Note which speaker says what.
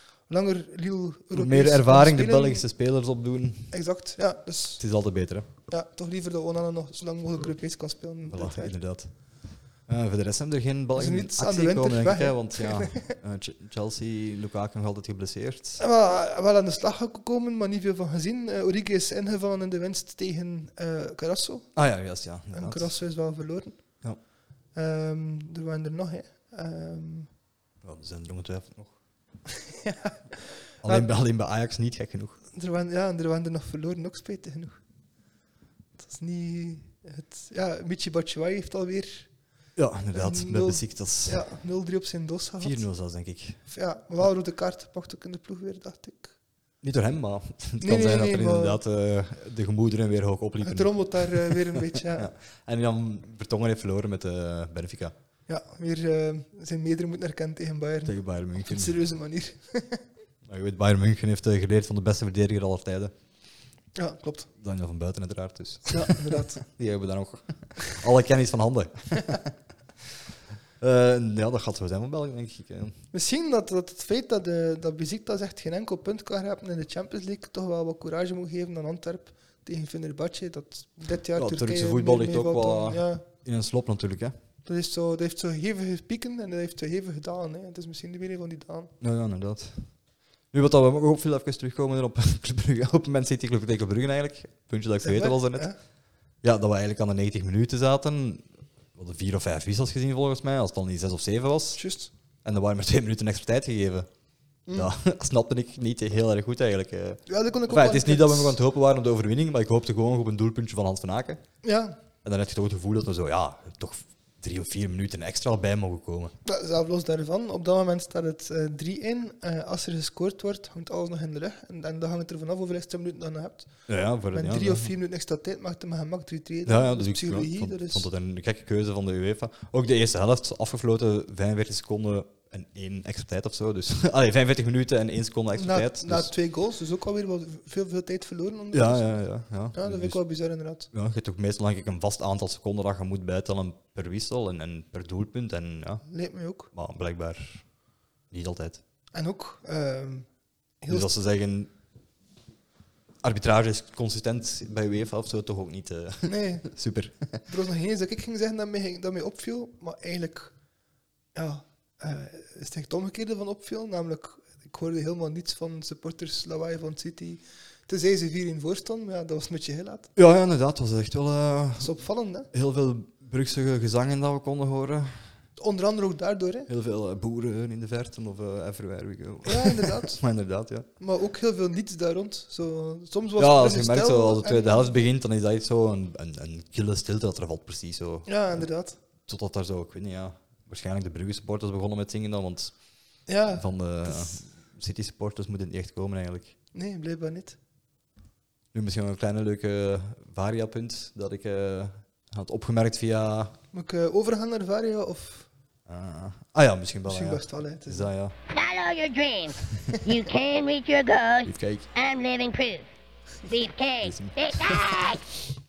Speaker 1: langer Lille.
Speaker 2: Hoe
Speaker 1: Europees
Speaker 2: meer
Speaker 1: kan
Speaker 2: ervaring de
Speaker 1: spelen-
Speaker 2: Belgische spelers opdoen,
Speaker 1: Exact, ja. Dus
Speaker 2: het is altijd beter. Hè.
Speaker 1: ja, toch liever dat Onana nog zo lang mogelijk Europees kan spelen.
Speaker 2: Voilà,
Speaker 1: dit jaar.
Speaker 2: inderdaad. Eh, voor de rest hebben er geen Belgen in
Speaker 1: niets aan
Speaker 2: actie
Speaker 1: de winter
Speaker 2: gekomen, denk ik.
Speaker 1: weg,
Speaker 2: hè,
Speaker 1: hè?
Speaker 2: Want ja, eh, Ch- Chelsea, Lukaku nog altijd geblesseerd.
Speaker 1: Ja, Wel, wel aan de slag gekomen, maar niet veel van gezien. Eh Origi is ingevallen in de winst tegen eh Carrasso.
Speaker 2: Ah ja, juist, ja.
Speaker 1: En
Speaker 2: inderdaad.
Speaker 1: Carrasso is wel verloren.
Speaker 2: Ja.
Speaker 1: Ehm, er waren er nog, hè. Ehm,
Speaker 2: Ja, er zijn er ongetwijfeld nog. alleen, bij, alleen bij Ajax niet, gek genoeg.
Speaker 1: er waren, ja, en er waren er nog verloren, ook spijtig genoeg. Dat is niet... Het, ja, Michi Batshuayi heeft alweer
Speaker 2: Ja, inderdaad.
Speaker 1: Een
Speaker 2: Met
Speaker 1: nul.
Speaker 2: Besiktas.
Speaker 1: ja, 0-3 op zijn dos gehad.
Speaker 2: 4-0 zelfs, denk ik.
Speaker 1: Ja, maar wel rode kaart gepakt ook in de ploeg weer, dacht ik.
Speaker 2: Niet door hem, maar het kan
Speaker 1: nee,
Speaker 2: zijn dat
Speaker 1: nee,
Speaker 2: er
Speaker 1: maar-
Speaker 2: inderdaad eh, de gemoederen weer hoog opliepen.
Speaker 1: Het rommelt daar eh, weer een beetje, ja.
Speaker 2: Ja. En dan Vertongen heeft verloren met eh Benfica
Speaker 1: Ja, weer eh, zijn meerdere moet herkennen tegen Bayern.
Speaker 2: tegen Bayern
Speaker 1: Op een
Speaker 2: München.
Speaker 1: serieuze manier.
Speaker 2: Nou, je weet, Bayern München heeft eh, geleerd van de beste verdediger aller tijden.
Speaker 1: Ja, klopt.
Speaker 2: Daniel van Buiten uiteraard, dus
Speaker 1: Ja, inderdaad.
Speaker 2: die hebben daar nog alle kennis van handen. Eh, ja, dat gaat zo zijn van België, denk ik. eh.
Speaker 1: Misschien dat, dat het feit dat, eh dat Besiktas echt geen enkel punt kan hebben in de Champions League toch wel wat courage moet geven aan Antwerp tegen Fenerbahce. Dat dit jaar
Speaker 2: Ja,
Speaker 1: Turkije
Speaker 2: Turkse voetbal
Speaker 1: meer
Speaker 2: ligt ook
Speaker 1: meevalt
Speaker 2: wel-
Speaker 1: dan- Ja,
Speaker 2: In een slop natuurlijk, hè.
Speaker 1: dat, is zo, dat heeft zo hevige pieken en dat heeft zo hevige dalen. Hè. Het is misschien de mening van die dalen.
Speaker 2: Ja, ja, inderdaad. Nu wat dat we ook opviel, even terugkomen op Club Brugge, op Man City Club tegen Brugge eigenlijk. Puntje dat ik vergeten was daarnet.
Speaker 1: Ja,
Speaker 2: Ja, dat we eigenlijk aan de 90 minuten zaten. We hadden vier of vijf wissels gezien volgens mij, als het dan niet zes of zeven was.
Speaker 1: juist.
Speaker 2: En dan waren maar twee minuten extra tijd gegeven.
Speaker 1: Mm.
Speaker 2: Ja, dat snapte ik niet heel erg goed eigenlijk. eh.
Speaker 1: Ja, dat kon ik ook
Speaker 2: Enfin, het
Speaker 1: wel
Speaker 2: is
Speaker 1: een
Speaker 2: niet dat we
Speaker 1: keer-
Speaker 2: nog aan het hopen waren op de overwinning, maar ik hoopte gewoon op een doelpuntje van Hans van Aken.
Speaker 1: Ja,
Speaker 2: En dan had je toch het gevoel dat we zo, ja, toch drie of vier minuten extra bij mogen komen.
Speaker 1: Ja, Zelf los daarvan, op dat moment staat het eh, 3 in. Eh, als er gescoord wordt, hangt alles nog in de lucht. En, en dan hangt het er vanaf hoeveel extra minuten dan je hebt.
Speaker 2: Ja, ja, voor,
Speaker 1: Met
Speaker 2: ja,
Speaker 1: drie
Speaker 2: dat-
Speaker 1: of vier minuten extra tijd maakt het met gemak 3-3.
Speaker 2: Ja, ja
Speaker 1: Dat
Speaker 2: dus
Speaker 1: is
Speaker 2: ik
Speaker 1: psychologie,
Speaker 2: vond,
Speaker 1: dat is...
Speaker 2: vond het een gekke keuze van de UEFA. Ook de eerste helft, afgefloten 45 seconden en één extra tijd of zo. Dus, allee, 45 minuten en één seconde extra
Speaker 1: na,
Speaker 2: tijd.
Speaker 1: na
Speaker 2: Dus,
Speaker 1: twee goals, dus ook alweer wat, veel, veel tijd verloren. ondertussen.
Speaker 2: ja, ja, ja, ja.
Speaker 1: Ja, dat vind ik
Speaker 2: Dus-
Speaker 1: wel bizar inderdaad.
Speaker 2: ja, je hebt ook meestal denk ik, een vast aantal seconden dat je moet bijtellen per wissel en, en per doelpunt. En, ja,
Speaker 1: Leek mij ook.
Speaker 2: maar blijkbaar niet altijd.
Speaker 1: En ook, ehm, heel
Speaker 2: Dus als ze zeggen, arbitrage is consistent bij UEFA of zo, toch ook niet eh,
Speaker 1: st- Nee,
Speaker 2: super.
Speaker 1: er was nog geen eens dat ik ging zeggen dat mij, ging- dat mij opviel, maar eigenlijk ja, eh, is het echt het omgekeerde van opviel. Namelijk, ik hoorde helemaal niets van supporters lawaai van City. Tenzij ze 4 in voorstand, maar ja, dat was een beetje heel laat.
Speaker 2: Ja, ja inderdaad. Het was echt wel eh,
Speaker 1: Dat is opvallend, hè?
Speaker 2: heel veel Brugse gezangen dat we konden horen.
Speaker 1: Onder andere ook daardoor, hè?
Speaker 2: Heel veel eh, boeren in de verte of eh, everywhere we go.
Speaker 1: Ja, inderdaad.
Speaker 2: maar inderdaad, ja.
Speaker 1: Maar ook heel veel niets daar rond. Zo, soms was
Speaker 2: Ja,
Speaker 1: het
Speaker 2: als je
Speaker 1: minder
Speaker 2: merkt,
Speaker 1: stil
Speaker 2: zo, als de
Speaker 1: en-
Speaker 2: tweede helft begint, dan is dat echt zo een, een, een kille stilte dat er valt, precies zo.
Speaker 1: Ja, inderdaad.
Speaker 2: Totdat daar zo, ik weet niet, ja, waarschijnlijk de Brugge supporters begonnen met zingen dan, want
Speaker 1: Ja,
Speaker 2: van de
Speaker 1: het is-
Speaker 2: City supporters moet het niet echt komen eigenlijk.
Speaker 1: nee, blijkbaar niet.
Speaker 2: Nu misschien wel een kleine leuke variapunt dat ik eh, Had opgemerkt via.
Speaker 1: Moet ik eh, overgaan naar Varia of
Speaker 2: eh, ah ja, misschien wel.
Speaker 1: misschien
Speaker 2: ja.
Speaker 1: best wel? hè. Het is-
Speaker 2: Is dat ja?
Speaker 3: Follow your dreams. you can reach your goals.
Speaker 2: Beefcake.
Speaker 3: I'm living proof. Beefcake. Beefcake.